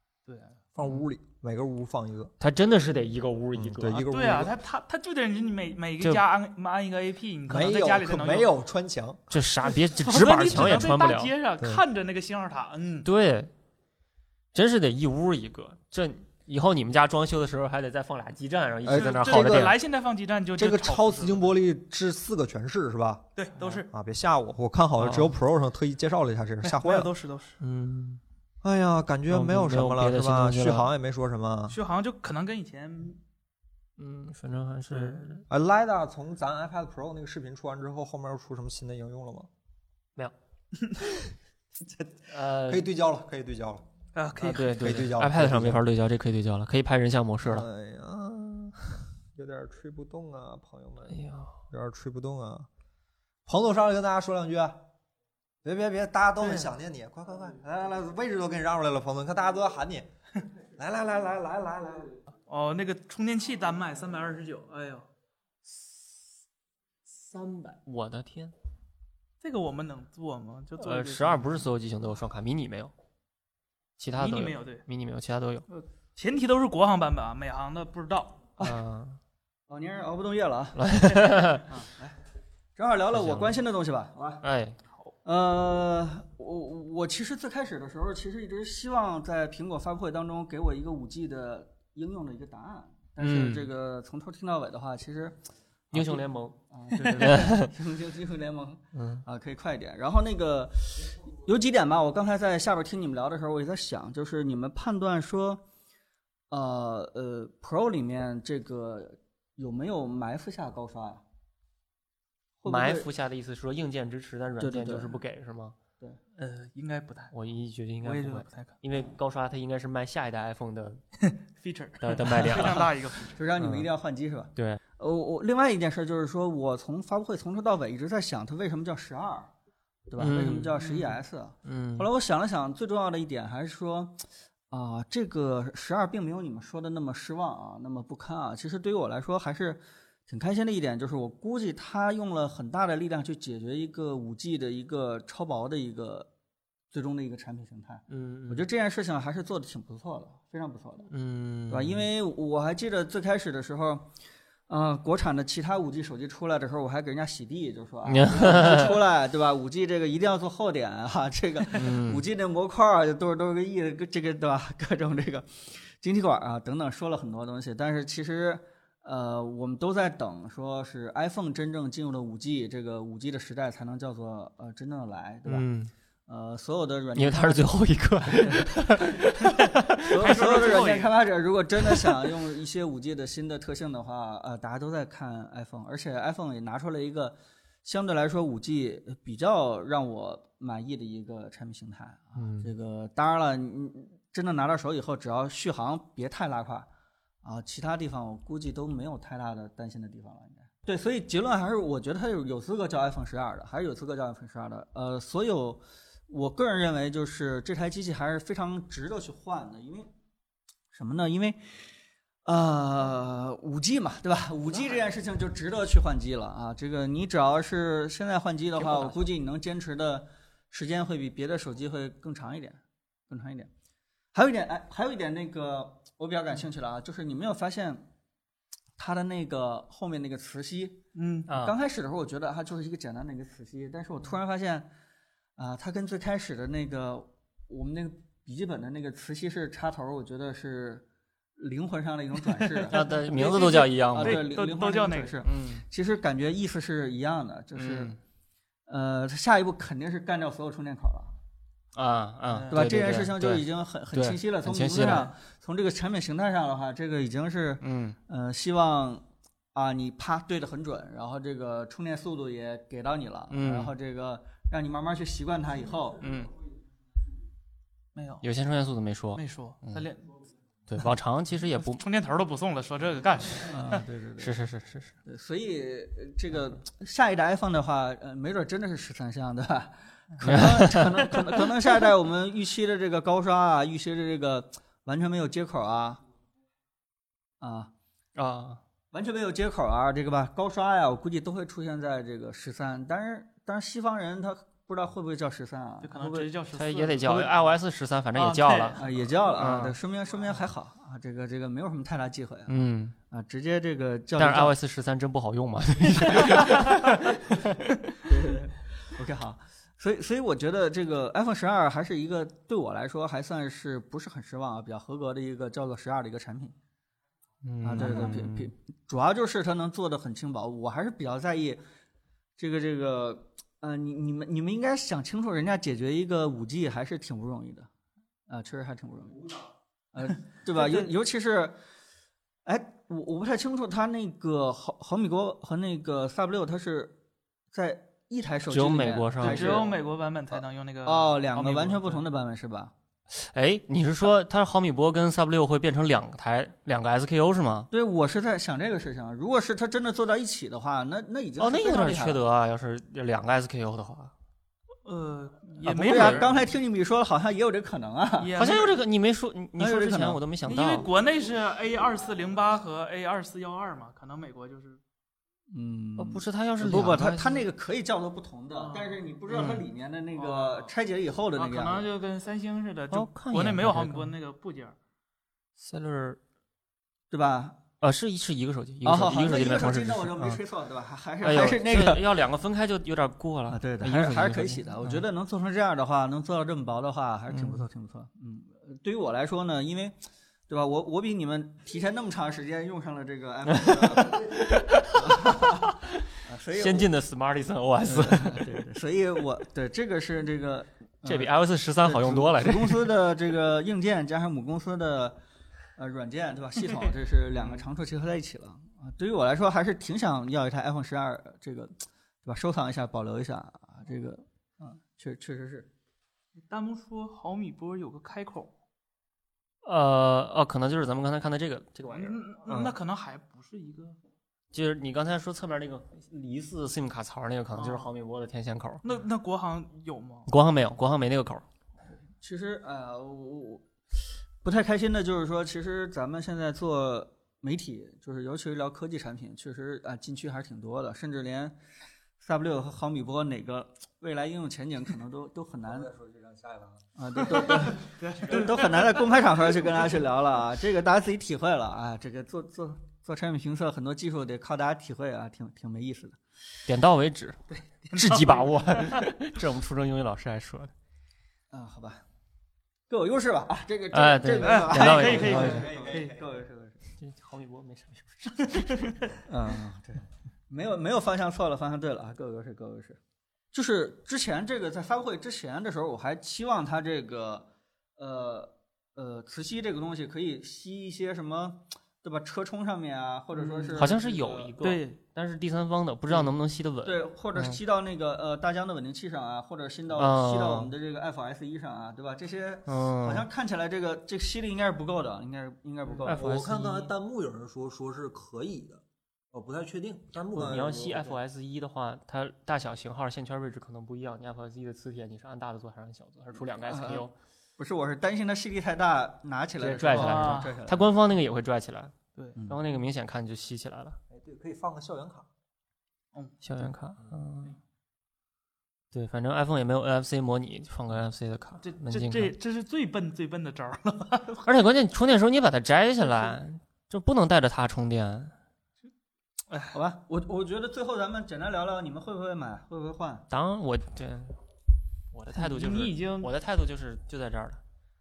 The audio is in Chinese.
对啊放屋里，每个屋放一个，它真的是得一个屋一嗯个对，一个屋对啊，他他他就得你每每这个家安安一个 AP，你可能没在有家里才可能没用。有穿墙，这啥别这否纸则板你只墙也能在穿不大了。街上对看着那个信号塔，嗯，对，真是得一屋一个。这以后你们家装修的时候还得再放俩基站，然后一哎直在那儿这耗着个电。来现在放基站就这个就超瓷晶玻璃是四个全是是吧？对都是啊，别吓我，我看好像只有哦 Pro 上特意介绍了一下这个，吓没坏有了。都是都是。嗯，哎呀，感觉嗯没有没什有么别了的是新吧？东西续了航也没说什么。续航就可能跟以前嗯，反正还是啊，LiDAR 从咱 iPad Pro 那个视频出完之后，后面又出什么新的应用了吗？呃可以，对焦了，可以对焦了。啊可以啊对可以对对焦可以，iPad 对上没焦法对焦，这可以对焦了，可以拍人像模式了。哎呀，有点吹不动啊，朋友们哎。呀，有点吹不动啊。彭总上来跟大家说两句啊，别别别，大家啊都很想念你，快快快，来来来，位置都给你让出来了，彭总，看大家都在喊你，来来来来来来来，哦，那个充电器单卖三百二十九，哎呦，三百，我的天！这个我们能做吗？就做呃，这个十二不是所有机型都有双卡，迷你没有，其他迷都你没有，有对，迷你没有，其他都 有。前提都是国行版本啊，美行的不知道。啊，老年人熬不动夜了啊！ 正好聊聊我关心的东西吧，好吧？哎，呃，我我其实最开始的时候，其实一直希望在苹果发布会当中给我一个五 G 的应用的一个答案，但嗯是这个从头听到尾的话，其实英雄联盟，呃啊，对 对对，英雄 英雄联盟嗯啊，可以快一点。然后那个有几点吧，我刚才在下边听你们聊的时候，我也在想，就是你们判断说，呃呃，Pro 里面这个有没有埋伏下高刷呀、会不会埋伏下的意思是说硬件支持，但软对对件就对是不给，是吗？呃，应该不太，我一觉得应该我也觉不得会不，太可能。因为高刷它应该是卖下一代 iPhone 的 feature 的的卖点非了。常大一个，就让你们嗯一定要换机是吧？对，呃，我另外一件事就是说，我从发布会从头到尾一直在想，它为什么叫十二，对吧？嗯为什么叫十一 S？ 嗯后来我想了想，最重要的一点还是说，啊、这个十二并没有你们说的那么失望啊，那么不堪啊。其实对于我来说，还是挺开心的一点，就是我估计它用了很大的力量去解决一个五 G 的一个超薄的一个最终的一个产品形态。嗯，我觉得这件事情还是做的挺不错的，非常不错的。嗯，对吧？因为我还记得最开始的时候，呃，国产的其他五 G 手机出来的时候，我还给人家洗地，就 说啊，5G 嗯出来对吧？五 G 这个一定要做厚点啊，这个嗯五 G 的模块儿啊都是都是个亿的这个对吧？各种这个晶体管啊等等，说了很多东西，但是其实。呃，我们都在等，说是 iPhone 真正进入了五 G 这个五 G 的时代，才能叫做呃真正的来，对吧？嗯呃，所有的软因件为他是最后一 个。所还有说所有到的最软后一件个开发者如果真的想用一些五 G 的新的特性的话，呃，大家都在看 iPhone，而且 iPhone 也拿出了一个相对来说五 G 比较让我满意的一个产品形态啊。嗯这个当然了，你真的拿到手以后，只要续航别太拉胯啊，其他地方我估计都没有太大的担心的地方了，应该。对，所以结论还是我觉得它有有资格叫 iPhone 十二的，还是有资格叫 iPhone 十二的。呃，所有我个人认为就是这台机器还是非常值得去换的，因为什么呢？因为呃，五 G 嘛，对吧？五 G 这件事情就值得去换机了啊！这个你只要是现在换机的挺不话，打我估计你能坚持的时间会比别的手机会更长一点，更长一点。还有一点，哎，还有一点，那个我比较感兴趣了啊，就是你没有发现它的那个后面那个磁吸，嗯，啊，刚开始的时候，我觉得它就是一个简单的一个磁吸，但是我突然发现，啊、它跟最开始的那个我们那个笔记本的那个磁吸式插头，我觉得是灵魂上的一种转世那的名字都叫一样吗？啊，对，对灵都灵魂都上叫的那转个世，嗯，其实感觉意思是一样的，就是、嗯呃，它下一步肯定是干掉所有充电口了，啊啊，对吧？对这件事情就对已经很很对清晰了，很从清名晰字了上，从这个产品形态上的话，这个已经是嗯呃，希望啊，你啪对的很准，然后这个充电速度也给到你了，嗯然后这个让你慢慢去习惯它以后，嗯，没有，有线充电速度没说，没说，嗯他连 对，往常其实也不，充电头都不送了，说这个干什么？啊，对对对，是是是是是，对所以呃这个下一代 iPhone 的话，呃，没准真的是十三香，对吧？可能可能可能可能下一代我们预期的这个高刷啊，预期的这个完全没有接口啊，啊，啊，完全没有接口啊，这个吧，高刷呀，我估计都会出现在这个十三。但是，但是西方人他不知道会不会叫十三啊？就可会能不直会接叫十它四，也得叫会不会 iOS 十三，反正也叫了，啊也叫了啊嗯，对，说明说明还好啊，这个这个没有什么太大忌讳啊，嗯，啊直接这个叫就但是啊叫。 iOS 十三真不好用嘛， 对对对 OK 好，所以所以我觉得这个 iPhone 十二还是一个对我来说还算是不是很失望啊，比较合格的一个叫做十二的一个产品。啊，对对，嗯比比主要就是它能做的很轻薄，我还是比较在意这个这个，呃，你你们你们应该想清楚，人家解决一个五 G 还是挺不容易的，啊、确实还挺不容易，呃，对吧？尤尤其是，哎，我我不太清楚它那个毫毫米波和那个 Sub 六，它是在一台手机只有里美面国上还对，是只有美国版本才能用那个哦，两毫个米完波全不同对的版本是吧？哎，你是啊说它毫米波跟 Sub 六会变成两个台两个 SKU 是吗？对，我是在想这个事情。如果是它真的做到一起的话，那那已经哦，是那非有常点厉害缺了德啊！要是两个 SKU 的话，呃，也不没会对准啊儿，，刚才听你们说了，好像也有这可能啊。也好像没有这个，你没说，你你哎有说这之可前能我都没想因为到。国内是 A 二四零八和 A 二四幺二嘛，可能美国就是嗯哦，不是，它要是不不，两个它它那个可以叫做不同的啊，但是你不知道它里面的那哦个拆解以后的啊，那可个样能子。就跟三星似的，哦就看一国内眼没有吧毫这米个波那个部件儿， cellular 对吧？呃是一是一个手机，一啊个手好机好一个手机里面同那手机时支那我持就没啊吹错，对吧？还还是哎呦还是那这个要两个分开就有点过啊，了。对的，一还个是手机还一是个可以手洗的。机我嗯觉得能做成这样的话，能做到这么薄的话，还是挺不嗯错，挺不错。嗯，呃对于我来说呢，因为。对吧？我我比你们提前那么长时间用上了这个 iPhone，啊所以我先进的 Smartisan OS，对对对，所以我对这个是这个，呃这比 iOS 十三好用多了。子这公司的这个硬件加上母公司的呃软件，对吧？系统这是两个长处结合在一起了啊。对于我来说，还是挺想要一台 iPhone 十二，这个对吧？收藏一下，保留一下啊。这个啊，确确实是弹幕嗯说毫米波有个开口，呃哦，可能就是咱们刚才看的这个这个玩意儿。嗯嗯那可能还不是一个，就是你刚才说侧面那个疑似 SIM 卡槽那个，可能就是哦毫米波的天线口儿。那那国行有吗？国行没有，国行没那个口儿。其实呃，我我不太开心的就是说，其实咱们现在做媒体，就是尤其是聊科技产品，确实啊禁区还是挺多的，甚至连 Sub 六和毫米波哪个未来应用前景可能都都很难说这让下一盘。啊，都都都 都很难在公开场合去跟大家去聊了啊，这个大家自己体会了啊，这个做做做产品评测，很多技术得靠大家体会啊，挺挺没意思的。点到为止， 至极把握。 这我们初中英语老师还说的。啊，好吧，各有优势吧啊，这个这哎个这对个哎啊讲道理可以可以讲道可理以可以，各有优势各有优势。这毫米波没啥用。嗯，对，没有没有方向错了，方向对了啊，各有优势各有优势。就是之前这个在发布会之前的时候，我还期望它这个呃呃磁吸这个东西可以吸一些什么，对吧？车充上面啊，或者说是嗯好像这是有个一个，，对，但是第三方的不知道能不能吸得稳。对，或者嗯吸到那个呃大疆的稳定器上啊，或者吸到啊吸到我们的这个 F S E 上啊，对吧？这些嗯， 好像看起来这个这个吸力应该是不够的，应该是应该是不够的。 FS 我看刚才弹幕有人说说是可以的，我不太确定。弹幕不刚才你要有人吸说 FS 一的话，它大小、型号、线圈位置可能不一样。你 FS 一的磁铁，你是按大的做还是按小的做，还是出两个啊 SKU？、不是，我是担心它吸力太大，拿起来直接的时拽候起来啊是拽起来。它官方那个也会拽起来，对嗯然后那个明显看就吸起来了。哎，对，可以放个校园卡。校园卡，嗯，对，反正 iPhone 也没有 NFC 模拟，就放个 NFC 的卡，这门这禁卡这这是最笨最笨的招儿了。而且关键充电时候你也把它摘下来，就不能带着它充电。好吧，我我觉得最后咱们简单聊聊，你们会不会买，会不会换？当我对我的态度就你已是，经我的态度就是就在这儿了，